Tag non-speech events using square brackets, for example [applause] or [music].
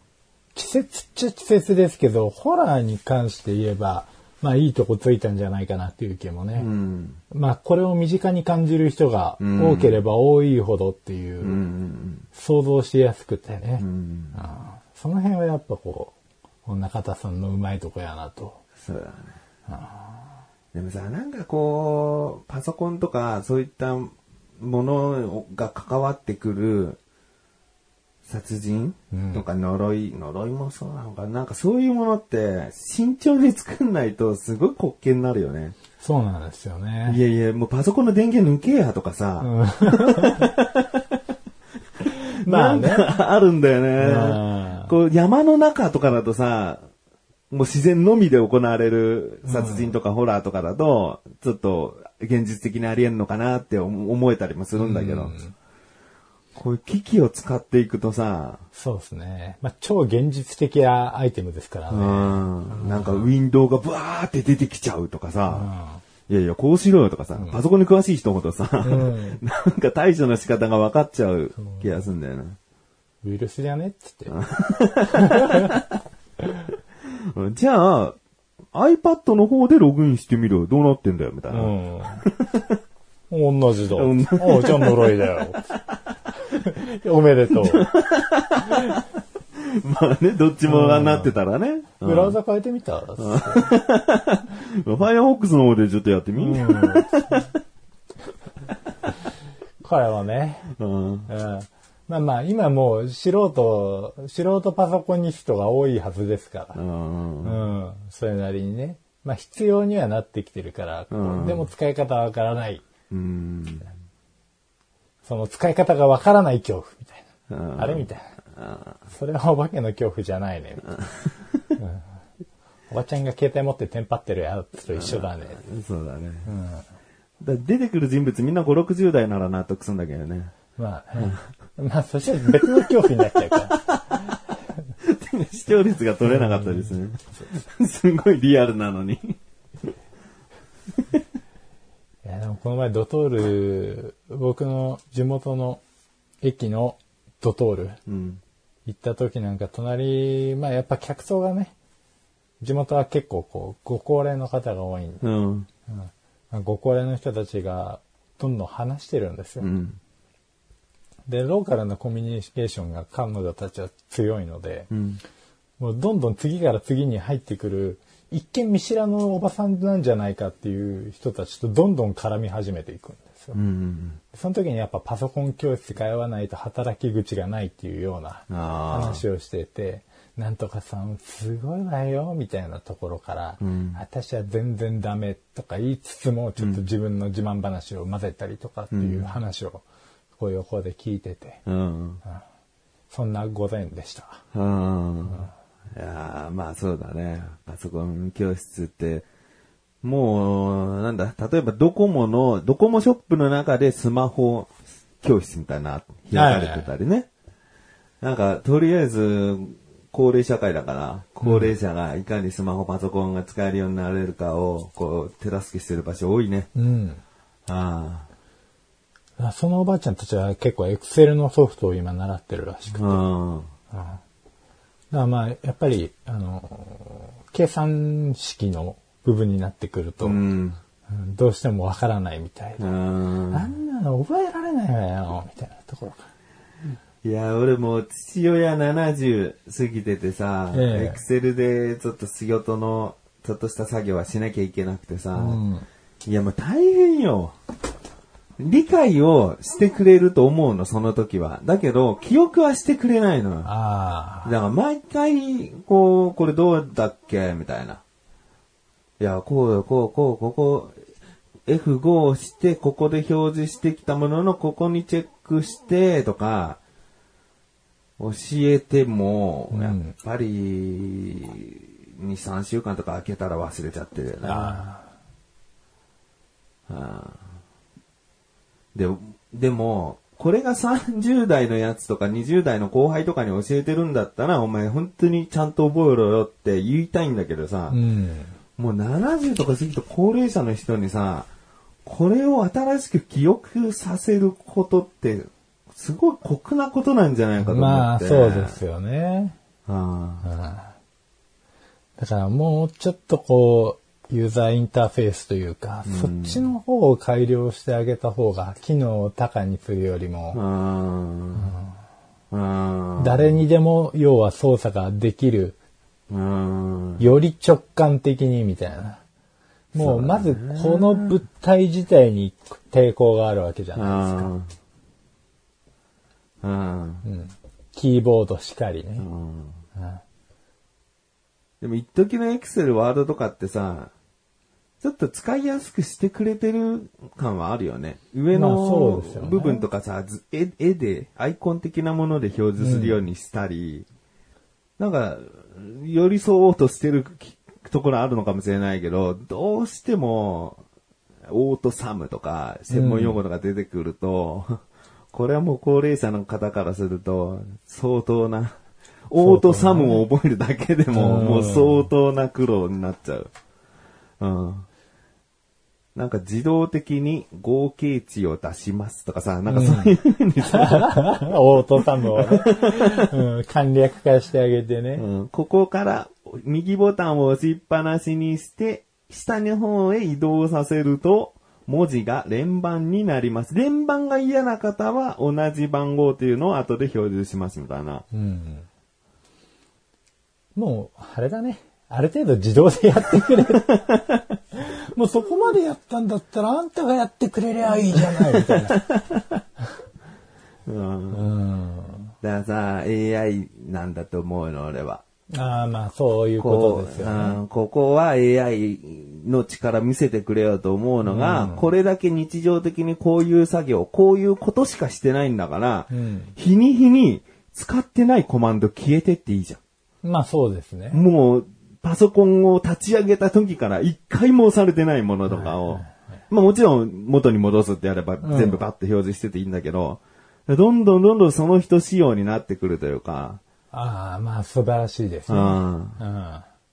季節っちゃ季節ですけど、ホラーに関して言えば、まあいいとこついたんじゃないかなっていう気もね。うん。まあこれを身近に感じる人がん多ければ多いほどっていう、うんうん想像しやすくてね、うん。うん。ああその辺はやっぱこう、中田さんのうまいとこやなと。そうだね。でもさ、なんかこう、パソコンとか、そういったものが関わってくる、殺人とか呪い、呪いもそうなのかな。なんかそういうものって、慎重に作んないと、すごい滑稽になるよね。そうなんですよね。いやいや、もうパソコンの電源抜けやとかさ、まあねなん。かあるんだようんね。こう山の中とかだとさ、もう自然のみで行われる殺人とかホラーとかだと、ちょっと現実的にありえんのかなって思思えたりもするんだけど、こういう機器を使っていくとさ、そうですね。まあ超現実的なアイテムですからうね。ん、なんかウィンドウがブワーって出てきちゃうとかさ、うんいやいや、こうしろよとかさ、パソコンに詳しい人ほどさ、んなんか対処の仕方が分かっちゃう気がするんだよね。ウイルスじゃねっつって。じゃあ、iPad の方でログインしてみるどうなってんだよ、みたいな。うん。同じだ。うんおうじゃあ呪いだ [laughs] よ。おめでとう。まあね、どっちもなってたらね。うんブラウザ変えてみた、 Firefox の方でちょっとやってみ、うんこれはね。うん。まあまあ、今もう素人、素人パソコンに人が多いはずですから。うんうん。それなりにね。まあ必要にはなってきてるから、うんでも使い方わからない。うんその使い方がわからない恐怖みたいうんな。あれみたいな。それはお化けの恐怖じゃないね。 [laughs] みたいなうんおばちゃんが携帯持ってテンパってるやつと一緒だね。そうだね。だ出てくる人物みんな5、60代なら納得するんだけどね。まあね、まあそしたら別の恐怖になっちゃ [laughs] うから。視聴率が取れなかったですね。すごいリアルなのに。いやでもこの前ドトール、僕の地元の駅のドトールうん。行った時なんか隣、まあやっぱ客層がね、地元は結構こう、ご高齢の方が多いんで、うん。まあご高齢の人たちがどんどん話してるんですよ。うん。で、ローカルなコミュニケーションが彼女たちは強いので、うん。もうどんどん次から次に入ってくる、一見見知らぬおばさんなんじゃないかっていう人たちとどんどん絡み始めていくんですよ。うん。その時にやっぱパソコン教室通わないと働き口がないっていうようなあー話をしてて、なんとかさんすごいわよみたいなところから、私は全然ダメとか言いつつもちょっと自分の自慢話を混ぜたりとかっていう話をこう横で聞いてて、うん。そんな午前でした。うん。いやーまあそうだね。パソコン教室って、もう、なんだ、例えばドコモの、ドコモショップの中でスマホ教室みたいな、開かれてたりね。なんか、とりあえず、高齢社会だから、高齢者がいかにスマホ、パソコンが使えるようになれるかを、こう、手助けしてる場所多いね。うん。ああそのおばあちゃんたちは結構エクセルのソフトを今習ってるらしくあ。うん。だからまあ、やっぱり、あの、計算式の部分になってくると、うん。うんどうしてもわからないみたいな。うん。あんなのの覚えられないわよ、みたいなところから。いや、俺もう父親70過ぎててさ、ええエクセルでちょっと仕事の、ちょっとした作業はしなきゃいけなくてさ、んいやもう大変よ。理解をしてくれると思うの、その時は。だけど、記憶はしてくれないのよ。だかああ。ら毎回、こう、これどうだっけみたいな。いや、こうよ、こう、こう、ここ、F5 を押して、ここで表示してきたものの、ここにチェックして、とか、教えても、うんやっぱり、2、3週間とか開けたら忘れちゃってるよね。あで、でも、これが30代のやつとか20代の後輩とかに教えてるんだったら、お前本当にちゃんと覚えろよって言いたいんだけどさ、あ。うん。もう70とか過ぎた高齢者の人にさ、これを新しく記憶させることって、すごい酷なことなんじゃないかと思って。まあ、そうで。すよね。あだからもうちょっとこう、ユーザーインターフェースというか、そっちの方を改良してあげた方が、機能を高にするよりあ。も、ああ。誰にでも要は操作ができる、うん。より直感的にみたいな。もうまずこの物体自体に抵抗があるわけじゃないですあか。あ。うん。キーボードしかりね。嗯でも一時のエクセル、ワードとかってさ、ちょっと使いやすくしてくれてる感はあるよね。上まあそうのですよね部分とかさ、ず絵絵で、アイコン的なもので表示するようにしたり、なんか、寄り添おうとしてるきところあるのかもしれないけど、どうしても、オートサムとか、専門用語とか出てくると、これはもう高齢者の方からすると、相当な、オートサムを覚えるだけでも、もう相当な苦労になっちゃう。うん。なんか自動的に合計値を出しますとかさ、なんかそういうふうにさ、 [laughs] オートサムをね、うん、簡略化してあげてね。うんここから右ボタンを押しっぱなしにして、下の方へ移動させると、文字が連番になります。連番が嫌な方は同じ番号というのを後で表示しますみたいな。うんもう、あれだね。ある程度自動でやってくれる。 [laughs] もうそこまでやったんだったら、あんたがやってくれりゃいいじゃない、みたいな。うん [laughs] うん。だからさ、AI なんだと思うの、俺は。ああ、まあ、そういうことこですう、よね。うんここは AI の力見せてくれよと思うのが、これだけ日常的にこういう作業、こういうことしかしてないんだから、うん日に日に使ってないコマンド消えてっていいじゃまあ、そうですねん。。もう、パソコンを立ち上げた時から一回も押されてないものとかを、まあもちろん元に戻すってやれば全部バッと表示してていいんだけど、どんどんどんどんその人仕様になってくるというか、ああ、まあ、素晴らしいですうね。ん。うん。